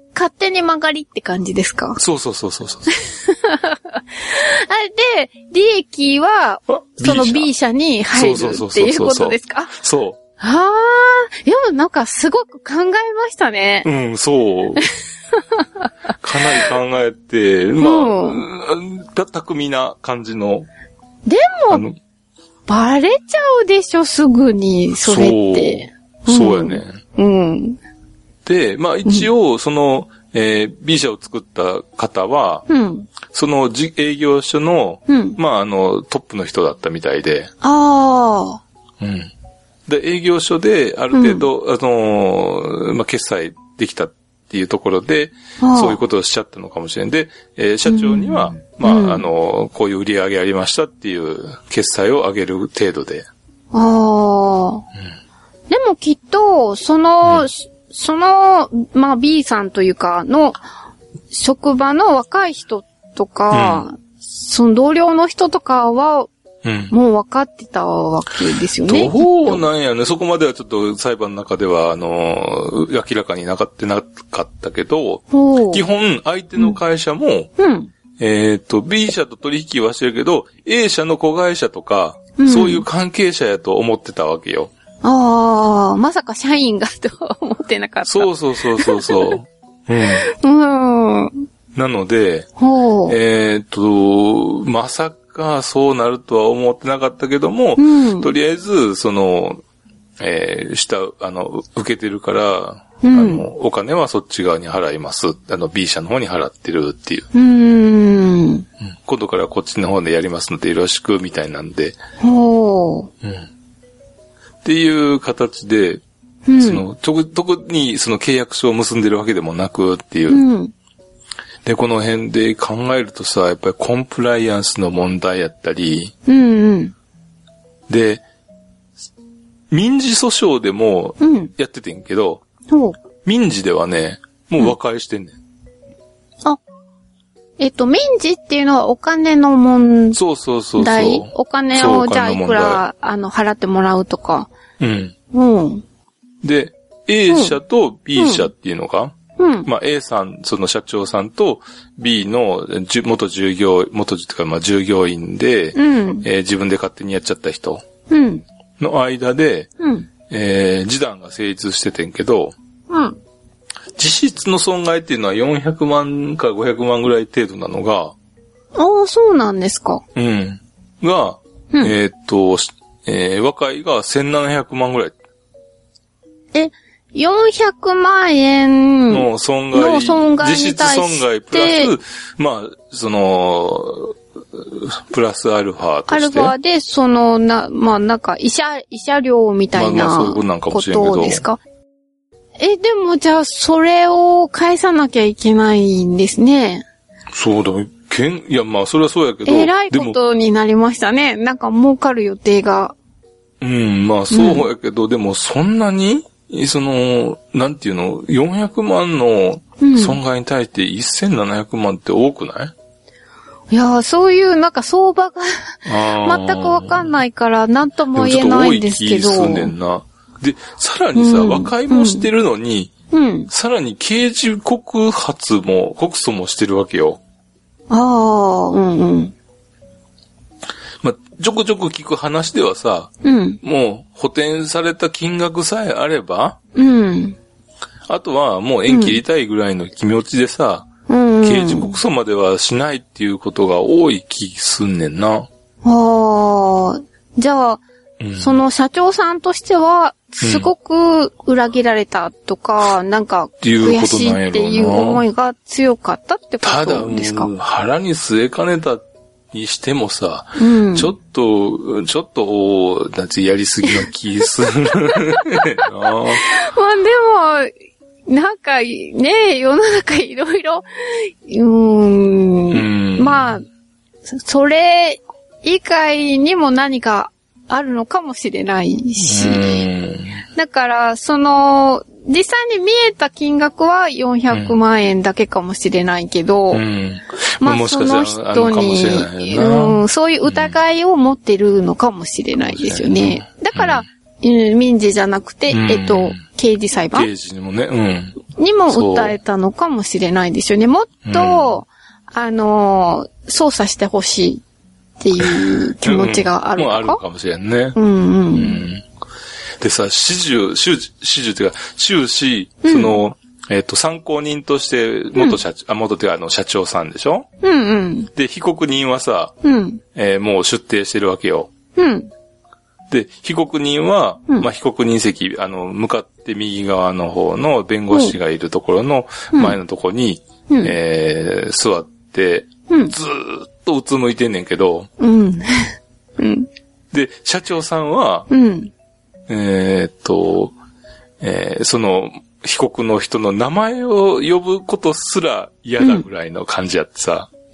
勝手に曲がりって感じですかそうそうそうそうそう。あ、で、利益は、あその B 社。社に入るそうそうっそてうそいううそうことですかそああ、でもなんかすごく考えましたねう。。うん、そう。かなり考えて、まあ、うんた、巧みな感じの。でも、バレちゃうでしょ、すぐに、それって。そうそうやね。うん。で、まあ一応、その、えー B 社を作った方は、うん。そのじ営業所の、うん。まああの、トップの人だったみたいで、ああ。うん。で、営業所で、ある程度、あのーまあ、決済できたっていうところで、ああそういうことをしちゃったのかもしれんで、えー社長には、うんまあ、うんあのーこういう売り上げありましたっていう決済を上げる程度で。ああ。でもきっと、その、うんその、まあ B さんというか、の、職場の若い人とか、その同僚の人とかは、うん。もう分かってたわけですよね。どうなんやね。そこまではちょっと裁判の中では、あのー明らかになかってなかったけど、ほう。基本、相手の会社も、うん。えっ、と、B 社と取引はしてるけど、A 社の子会社とか、うんそういう関係者やと思ってたわけよ。ああ、まさか社員がとは思ってなかった。そうそうそうそ うそう。うん。うん。なので、ほう。えっ、と、まさかそうなるとは思ってなかったけども、うんとりあえず、その、えー下、あの、受けてるから、うんあの、お金はそっち側に払います。あの、B 社の方に払ってるっていう。うーん。うん今度からこっちの方でやりますのでよろしく、みたいなんで。ほっていう形で、う。うん。その、特特にその契約書を結んでるわけでもなくっていう。うん。で、この辺で考えるとさ、やっぱりコンプライアンスの問題やったり、うんうん。で、民事訴訟でもうん。やっててんけど、ほう。民事ではね、もう和解してんねん。あ。えっと、民事っていうのはお金の問題。そうそうそうそう。お金そうをおじゃあ金のい問く題ら、あの、払ってもらうとか。うん。うん。で、A 社と B 社っていうのが、うん。まあ、A さん、その社長さんと B のじゅ元従業、元というか、まあ、従業員で、うん。えー自分で勝手にやっちゃった人うん。の間で、うん。えー、示談が成立しててんけど、うん。実質の損害っていうのは400万か500万ぐらい程度なのが、ああ、そうなんですか。うん、が、うんえーっと、しえー和解が1700万ぐらいえ、400万円。の損害、の損害実に質対して損害プラス、まあ、その、プラスアルファとアルして。ファで、その、な、まあ、なんか、医者、医者料みたいな。まあまあそういうことなんかもしれんけどことですかえ、でも、じゃあ、それを返さなきゃいけないんですね。そうだ、けん、いや、まあ、それはそうやけど。えらいこでも、とになりましたね。なんか、儲かる予定が。うん、まあ、そうやけど、でも、そんなに、その、なんていうの、400万のうん損害に対して1700万って多くない、いやー、そういう、なんか、相場が 全くわかんんないから、なんとも言えないんですけちょっとど。多い気すんねんな。で、さらにさ、うん和解もしてるのに、うん。さらに刑事告発も、告訴もしてるわけよ。ああ、うんうん。まあ、ちょくちょく聞く話ではさ、うん。もう補填された金額さえあれば、うん。あとはもう縁切りたいぐらいの気持ちでさ、うん、うん。刑事告訴まではしないっていうことが多い気すんねんな。ああ、じゃあ、うんその社長さんとしては、すごく裏切られたとか、なんか、ていう悔ことしなんやろうないっていう思いが強かったってこただ、とうですかん腹に据えかねたにしてもさ、うん。ちょっと、ちょっと、だってやりすぎの気する な。まあでも、なんか、ね世の中いろいろ、ううーん。ん。まあ、そそれ以外にも何かあるのかもしれないし。うんだから、その、実際に見えた金額は400万円だけかもしれないけど、うん。まもあしそかしたのらある人のかもしれないに、よなうん、そういう疑いを持ってるのかもしれないですよね。うんだから、うん民事じゃなくて、うんえっと、刑事裁判刑事にもね、うん。にもそう訴えたのかもしれないですよね。もっと、あのー、捜査してほしいっていう気持ちがあるうのんもうあるか。かもしれんねう。んう。うんん。でさ、始終、終始、始終っていうか、終始、その、えっと、参考人として、元社長、あ、元っていうか、あの、社長さんでしょうんうん。で、被告人はさ、うん。えーもう出廷してるわけよ。うん。で、被告人は、うんまあ、被告人席、あの、向かって右側の方の弁護士がいるところの前のとこに、うんえー座って、うん。ずーっとうつむいてんねんけど、うん。うん。で、社長さんは、うん。えーっと、えーその、被告の人の名前を呼ぶことすら嫌だぐらいの感じやってさ、